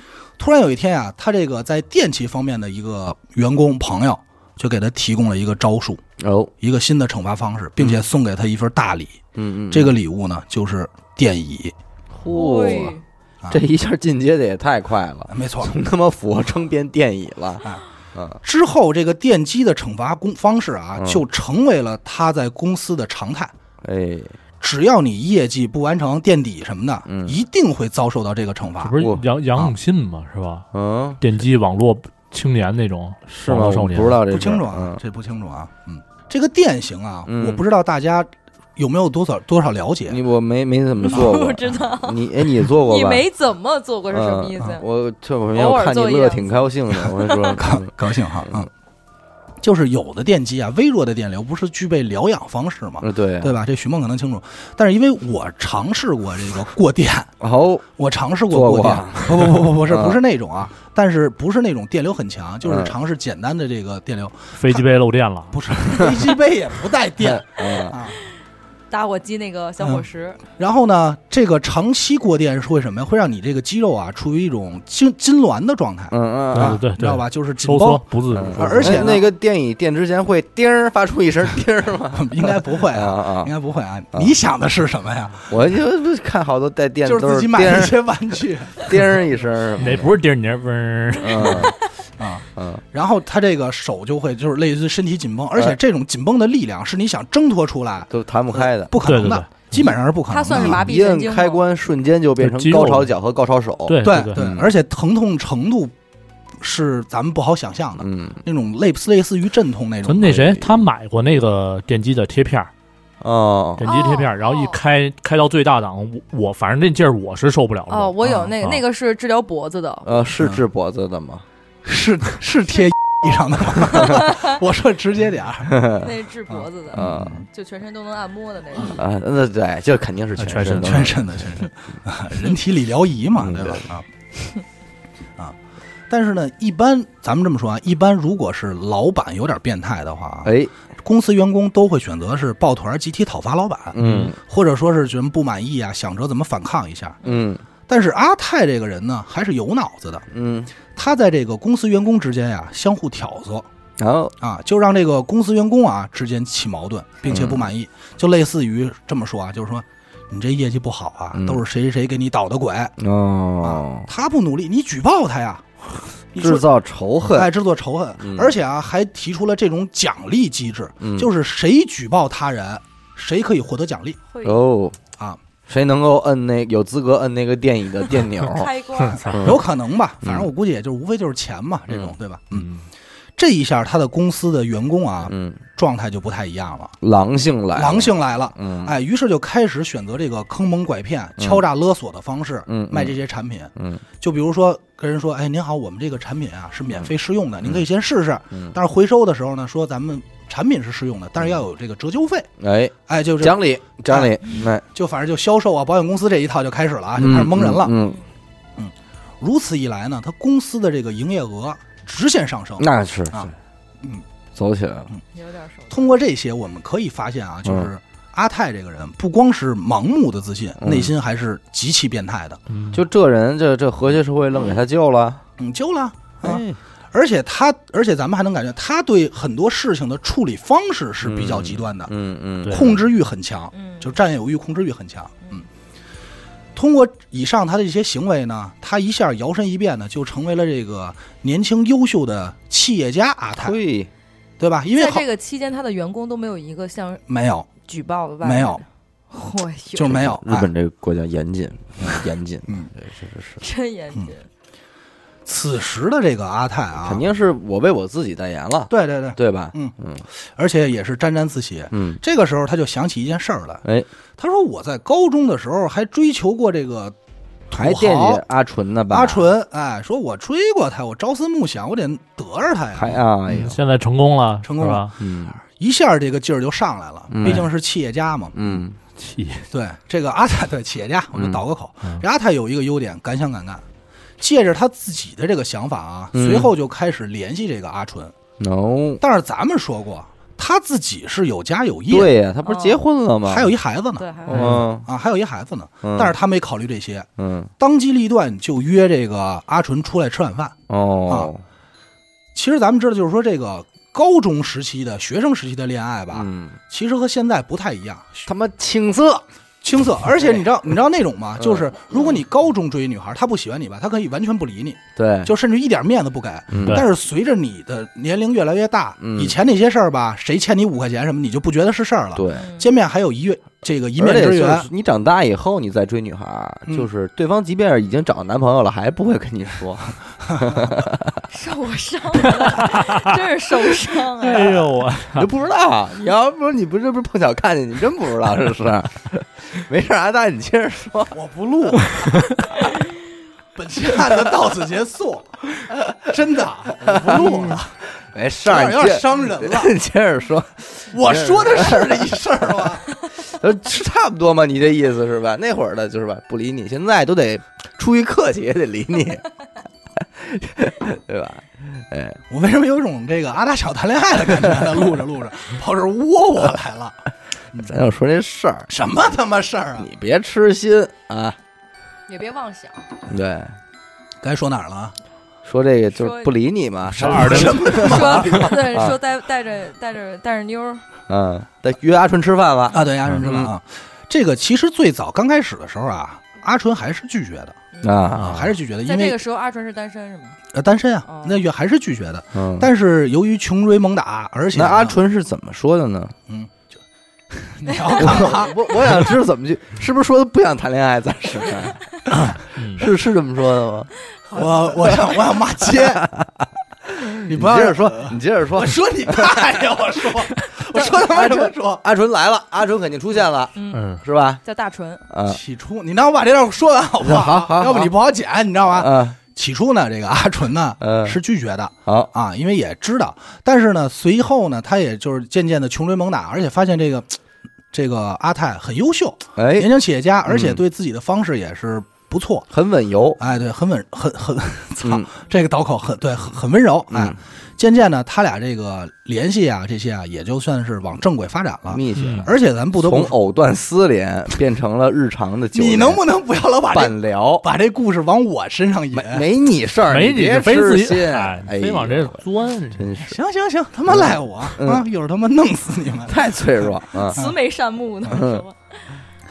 突然有一天啊，他这个在电器方面的一个员工朋友就给他提供了一个招数，哦，一个新的惩罚方式，并且送给他一份大礼。嗯嗯，这个礼物呢，就是电椅。哎嚯，嘿这一下进阶的也太快了，没错。从他妈俯卧撑变电椅了啊。嗯之后，这个电击的惩罚公方式啊，嗯就成为了他在公司的常态。哎，只要你业绩不完成、垫底什么的，嗯一定会遭受到这个惩这罚不。是啊我杨杨永信吗？是吧？嗯，电击网络青年那种是网吗？络我少不年，知道这不清楚事儿啊，这不清楚啊。嗯，这个电刑啊，嗯我不知道大家有没有多少多少了嗯解。啊你我没没怎么做 我过，知道。你哎你做过你吧？嗯没怎么做过是什么意思？我这我偶我尔看你做一乐两挺次高兴的，我跟你说， 高高兴哈啊，就是有的电击啊，微弱的电流不是具备疗养方式吗？嗯，对，对吧？这徐梦可能清楚，但是因为我尝试过这个过电，好，我尝试做过过过电，不 不不不不是啊不是那种啊，但是不是那种电流很强，就是嗯尝试简单的这个电流，飞机杯漏电了，不 是飞机杯也不带电嗯，啊。打火机那个小火石，然后呢，这个长期过电是会什么呀？会让你这个肌肉啊处于一种痉痉挛的状态，嗯嗯对啊，对对你知道吧？就是紧收缩绷，不自主嗯，，而而且呢那个电椅电之前会叮儿发出一声叮儿吗？ 应该不 会啊啊，啊应！该不会啊。你想的是什么呀？我就不是看好多带电就的是都自己叮买的一儿些玩 具叮儿一声儿，那不是叮儿，你那嗡，嗯啊，嗯哎然后他这个手就会就是类似于身体紧绷，而且这种紧绷的力量是你想挣脱出来都弹不开的。不可能对对的，基本上是不可能的。它算是麻一痹摁神经吗开关，瞬间就变成肌肉高潮脚和高潮手。，对对对，嗯而且疼痛程度是咱们不好想象的，嗯那种类似类似于阵痛那咱种。那谁他买过那个电击的贴片儿，哦，电击贴片儿，哦然后一开开到最大档，我我反正那劲儿我是受不了了。哦，我有那个啊那个是治疗脖子的，呃，是治脖子的吗？是是贴 衣上的吗？ 我说直接点儿，那是治脖子的，啊就全身都能按摩的那种。啊，那对，这肯定是全身身的全身的全身， 啊人体理疗仪嘛，嗯对吧？啊啊，但是呢，一般咱们这么说啊，一般如果是老板有点变态的话啊，哎，公司员工都会选择是抱团集体讨伐老板，嗯或者说是觉得不满意啊，想着怎么反抗一下。嗯但是阿泰这个人呢，还是有脑子的，嗯，他在这个公司员工之间呀、相互挑唆然后啊，就让这个公司员工啊之间起矛盾，并且不满意，嗯就类似于这么说啊，就是说你这业绩不好啊，嗯都是谁谁谁给你捣的鬼，哦，他不努力，你举报 他呀，你制说造仇哎恨，制作仇恨，嗯而且啊还提出了这种奖励机制，嗯就是谁举报他人，谁可以获得奖励会哦啊，谁能够摁那有资格摁那个电椅的电 钮？开关，嗯有可能吧，嗯反正我估计也就无非就是钱嘛，这种嗯对吧？嗯，嗯，这一下他的公司的员工啊嗯，状态就不太一样了，狼性来，狼，性来了。嗯哎，于是就开始选择这个坑蒙拐骗、嗯敲诈勒索的方式嗯，卖这些产品。嗯就比如说跟人说：“哎，您好，我们这个产品啊是免费试用的，您可以先试试。嗯，但是回收的时候呢，说咱们产品是试用的，但是要有这个折旧费。哎，”哎，就这讲理讲理，哎，就反正就销售啊，保险公司这一套就开始了啊，就开始蒙人了。嗯，如此一来呢，他公司的这个营业额直线上升。那是啊是，嗯，走起来了，有点手。通过这些，我们可以发现啊，就是阿泰这个人不光是盲目的自信，嗯内心还是极其变态的。嗯就这人，这这和谐社会愣给他救了，嗯，救了。啊哎，而且他，而且咱们还能感觉他对很多事情的处理方式是比较极端的，嗯嗯，对控制欲很强，嗯，就占有欲、控制欲很强。嗯，通过以上他的这些行为呢，他一下摇身一变呢，就成为了这个年轻优秀的企业家阿泰，嘿，对吧？因为在好这个期间，他的员工都没有一个像没有举报的外没有，，我有，就是没有日哎本这个国家严谨，严谨，嗯对，是是是，真严谨。此时的这个阿泰啊，肯定是我为我自己代言了，对对对，对吧？而且也是沾沾自喜。嗯，这个时候他就想起一件事儿来，哎，他说我在高中的时候还追求过这个还土惦记豪阿纯呢吧？阿，纯，哎，说我追过他，我朝思暮想，我得得着他还呀。哎呀，现在成功了，成功了是吧，嗯一下这个劲儿就上来了，嗯毕竟是企业家嘛。嗯，气对这个阿泰，对企业家，我就倒个口。嗯这阿泰有一个优点，敢想敢干。借着他自己的这个想法啊，嗯随后就开始联系这个阿纯。 no，但是咱们说过，他自己是有家有业，对呀，他不是结婚了吗？啊还有一孩子呢。对，还有嗯，啊，还有一孩子呢，嗯但是他没考虑这些，嗯当机立断就约这个阿纯出来吃晚饭。哦，啊其实咱们知道，就是说这个高中时期的学生时期的恋爱吧，嗯，其实和现在不太一样。他妈青涩，青涩。而且你知道，你知道那种吗？嗯就是如果你高中追女孩，她不喜欢你吧，她可以完全不理你，对，就甚至一点面子不给。嗯对但是随着你的年龄越来越大，嗯以前那些事儿吧，谁欠你五块钱什么，你就不觉得是事儿了。对，嗯见面还有一月这个一而面且之就缘是，你长大以后，你再追女孩儿，嗯就是对方即便是已经找男朋友了，还不会跟你 说。受我伤了， 真是受伤啊！哎呦我，你就不知道，你要不是你不是不是碰巧看见，你真不知道是不 是？没事啊，大爷，你接着说。我不录。本期案子到此结束， 真的我不录了，没事儿，嗯这你有点接伤人 了。你接着说，我说的是这一事儿吗？呃是差不多嘛？你这意思是吧？那会儿的就是吧，不理你，现在都得出于客气也得理 你，对吧？哎，我为什么有一种这个阿大小谈恋爱的感觉 呢？录着录着跑这儿窝我来了，嗯咱就说这事儿，什么他妈事儿啊？你别痴心啊。也别妄想，对，该说哪儿了啊？说这个就是不理你嘛，说二的什么 说对啊说带带着带着带着妞儿，嗯，得约阿春吃饭了。啊？对，阿顺知道嗯啊。这个其实最早刚开始的时候啊，阿纯还是拒绝的啊，啊，还是拒绝的，嗯在因这为个时候阿纯是单身是吗？呃单身啊哦，那也还是拒绝的。嗯，但是由于穷追猛打，而且那呢阿，纯是怎么说的呢？ 嗯，就你要干嘛？我我想知道怎么去，是不是说的不想谈恋爱暂时？啊嗯是是这么说的吗？我我想我想 骂街，你不要接着说，你接着说我。说你大爷！我 说，我说他妈什么说？阿纯来了，阿纯肯定出现了，嗯，嗯，是吧？叫大纯，嗯起初，你让我把这段说完好不好好好要不你不好剪，你知道吗？嗯起初呢，这个阿纯呢嗯，是拒绝的好，啊，因为也知道，但是呢，随后呢，他也就是渐渐的穷追猛打，而且发现这个这个阿泰很优秀，哎年，轻企业家，而且对自己的方式也是不错。很稳油，哎，对，很稳，很很， 操嗯，这个刀口很对，很很温柔。哎嗯，渐渐呢，他俩这个联系啊，这些啊，也就算是往正轨发展了。密切。嗯而且咱啊不得不从说藕断丝连变成了日常的酒，你能不能不要老把这半聊？把这故事往我身上引？没没你事儿，没你别非痴自己，心，哎，哎非往这呦钻，真是行行行，他妈赖我、嗯啊！一会儿他妈弄死你们！太脆弱。啊嗯慈眉善目呢，嗯是吧？